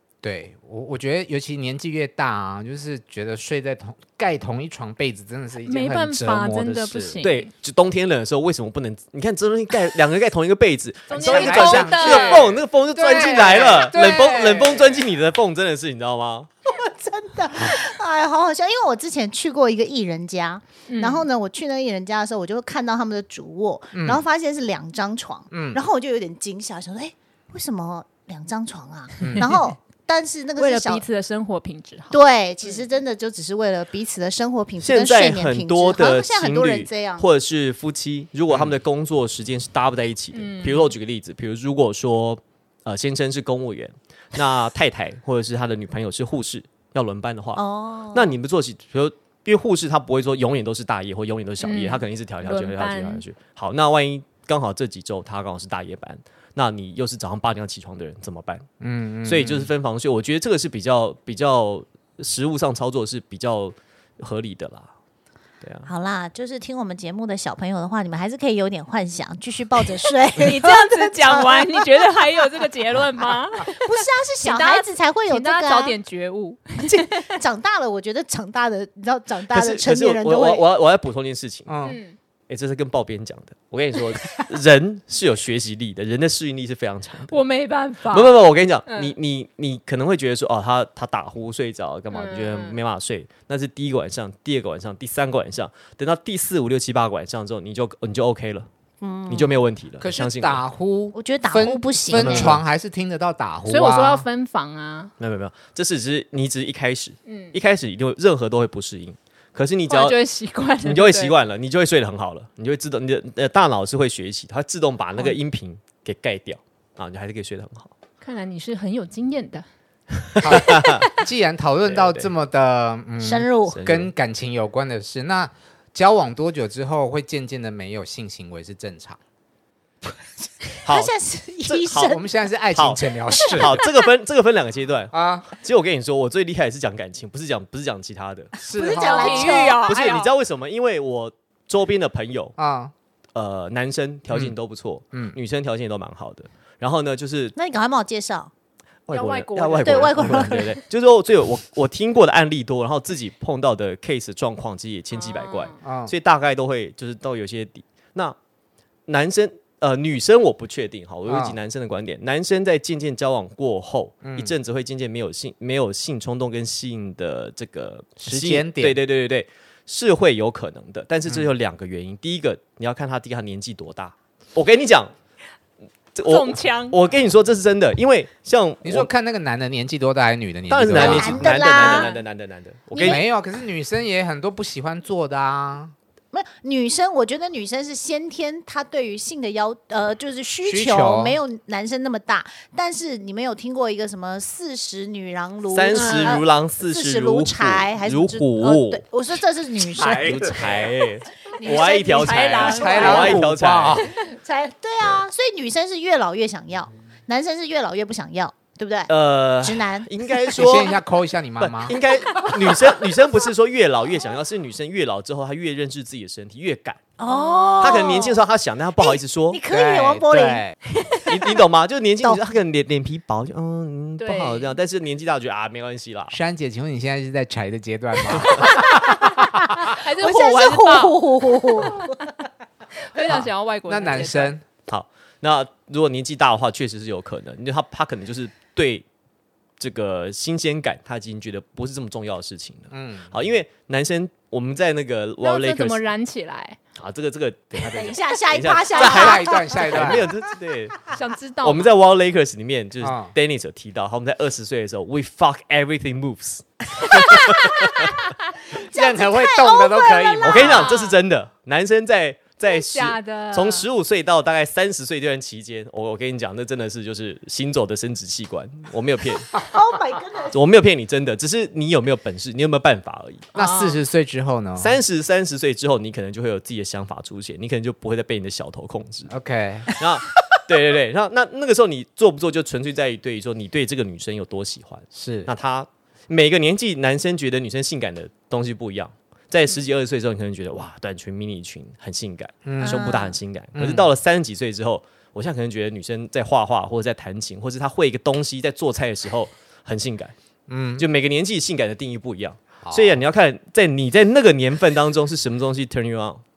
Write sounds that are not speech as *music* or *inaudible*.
对我，我觉得尤其年纪越大啊，就是觉得睡在同盖同一床被子，真的是一没件办很折法磨真的事。不行对，就冬天冷的时候，为什么不能？你看，这东西盖两个人盖同一个被子，中你间稍微一不个转身，缝的那个缝，那个风就对钻进来了，对冷风冷风钻进你的缝，真的是你知道吗？真的，哎，好好笑。因为我之前去过一个艺人家，嗯然后呢，我去那个艺人家的时候，我就看到他们的主卧，嗯然后发现是两张床，然后我就有点惊吓，想说，哎，为什么两张床啊？嗯然后，但是那个为是了小彼。此的生活品质好，对，其实真的就只是为了彼此的生活品质嗯现跟睡在眠品很质。多好的像现在很情多人侣这样，或者是夫妻，如果他们的工作时间是搭不在一起的，嗯比如说我举个例子，比如如果说呃先生是公务员，那太太或者是他的女朋友是护士，要轮班的话，哦，那你们做起，比如因为护士他不会说永远都是大夜或永远都是小嗯夜，他肯定是调来调去、轮调来调班去、调来调去。好，那万一刚好这几周他刚好是大夜班，那你又是早上八点要起床的人怎么办？嗯所以就是分房睡，我觉得这个是比较比较实物上操作是比较合理的啦。对啊，好啦，就是听我们节目的小朋友的话，你们还是可以有点幻想，继续抱着 *laughs* 睡。你这样子讲 *laughs* 完，你觉得还有这个结论 *laughs* 吗？不是啊，是小请大家孩子才会有请这个、大啊。家早点觉悟。长大了，我觉得长大的，你知道，长大可的是成可是年我人我都我会。我要我要补充一件事情，嗯，嗯，哎、这是跟豹边讲的。我跟你 *laughs* 说，人是有学习力的，人的适应力是非常强的。我没办法不。不不，我跟你讲，嗯你你你可能会觉得说，哦，他他打呼睡着干嘛？嗯你觉得没办法睡，那是第一个晚上，第二个晚上，第三个晚上，等到第四五六七八个晚上之后，你就你就 OK 了，你就没有问题嗯了。可相是信我，打呼，我觉得打分呼不行欸分床还是听得到打呼、啊。所以我说要分房啊，没有没有没有，这是只是你只是一开始，嗯，一开始一定会任何都会不适应，可是你只后来要就会习惯了， *laughs* 你就会对习。惯了，你就会睡得很好了，你就会自动你的你的大脑是会学习，它自动把那个嗯音频给盖掉啊，你还是可以睡得很好。看来你是很有经验的，既然讨论到这么的嗯深入深入哦跟感情有关的事，那交往多久之后会渐渐的没有性行为是正常。好他，现在是这医好我生，们现在是爱情诊疗室好，这个分这个分两个阶段。啊，其实我跟你说，我最厉害的是讲感情，不是讲不是讲其他的。是不是哈讲篮体球育哦，不是，哎呦你知道为什么？因为我周边的朋友，啊，呃，男生条件都不错，嗯嗯，女生条件也都蛮好的。然后呢，就是那你赶快帮我介绍。外要国人外国，要人外国对人，外国人对对，就是说我最有我我听过的案例多，然后自己碰到的 case 状况其实也千奇百哦怪，啊，所以大概都会就是都有些底。那男生呃女生我不确定，好，我啊有及男生的观点，男生在渐渐交往过后，一阵子会渐渐没有性没有性冲动跟性的这个时吸间点对对对对对，是会有可能的，但是这有两个原因，第一个你要看他第一个他年纪多大，我跟你讲，这我中枪，我跟你说这是真的，因为像你说我看那个男的年纪多大还是女的年纪当然是多大？男的纪男年纪，男的啦男的男的男的男的，我跟你没有，可是女生也很多不喜欢做的啊，没有女生，我觉得女生是先天她对于性的要呃，就是需求需求没有男生那么大。但是你们有听过一个什么四十女郎如三十如狼，四四十十如虎柴还是如之虎哦？对，我说这是女生， *laughs* 柴如柴，女生我爱一条柴柴狼，豺啊我狼爱一虎豹条柴。才对啊。所以女生是越老越想要，男生是越老越不想要，对不对？呃，直男应该你说先一下抠一下你妈妈 *laughs* 不，应该女生女生不是说越老越想要，是女生越老之后她越认识自己的身体，越敢。哦她可能年轻的时候她想，但她不好意思说你。可以，王柏林。对你你懂吗？就是年轻的懂时候她可能脸脸皮薄，就嗯嗯对不好这样，但是年纪大觉得啊没关系啦。珊姐，请问你现在是在柴的阶段吗？还是我虎 *laughs* 现在还是是豹呼呼呼呼呼，非常想要外国那人的阶男段。生好，那如果年纪大的话，确实是有可能，因为他他可能就是对这个新鲜感，他已经觉得不是这么重要的事情了。嗯，好，因为男生我们在那个 l a 那 w 这怎么 Lakers 燃起来？啊，这个这个等一下再等一讲，下，下一等趴，一下下一趴下一，段，下一 *laughs* 没有段，*laughs* 这对。想知道吗我们在 w a l l Lakers 里面，就是啊 Dennis 有提到，他们在二十岁的时候，We fuck everything moves。任何会动的都可以吗我？跟你讲，这是真的。男生在在十假的从十五岁到大概三十岁这段期间，我我跟你讲，那真的是就是行走的生殖器官，我没 *laughs* 有骗你， ，Oh my god！ *laughs* 我没有骗你，真的，只是你有没有本事，你有没有办法而已。那四十岁之后呢？三十三十岁之后，你可能就会有自己的想法出现，你可能就不会再被你的小头控制。 OK，然后，对对对，然后那那个时候你做不做，就纯粹在于对于说你对这个女生有多喜欢。是那他每个年纪，男生觉得女生性感的东西不一样。在十几二十岁的时候，你可能觉得哇，短裙、迷你裙很性感，胸部大很性感。可是到了三十几岁之后，我现在可能觉得女生在画画或者在弹琴，或者她会一个东西在做菜的时候很性感。嗯，就每个年纪性感的定义不一样，所以啊，你要看在你在那个年份当中是什么东西 turn you on，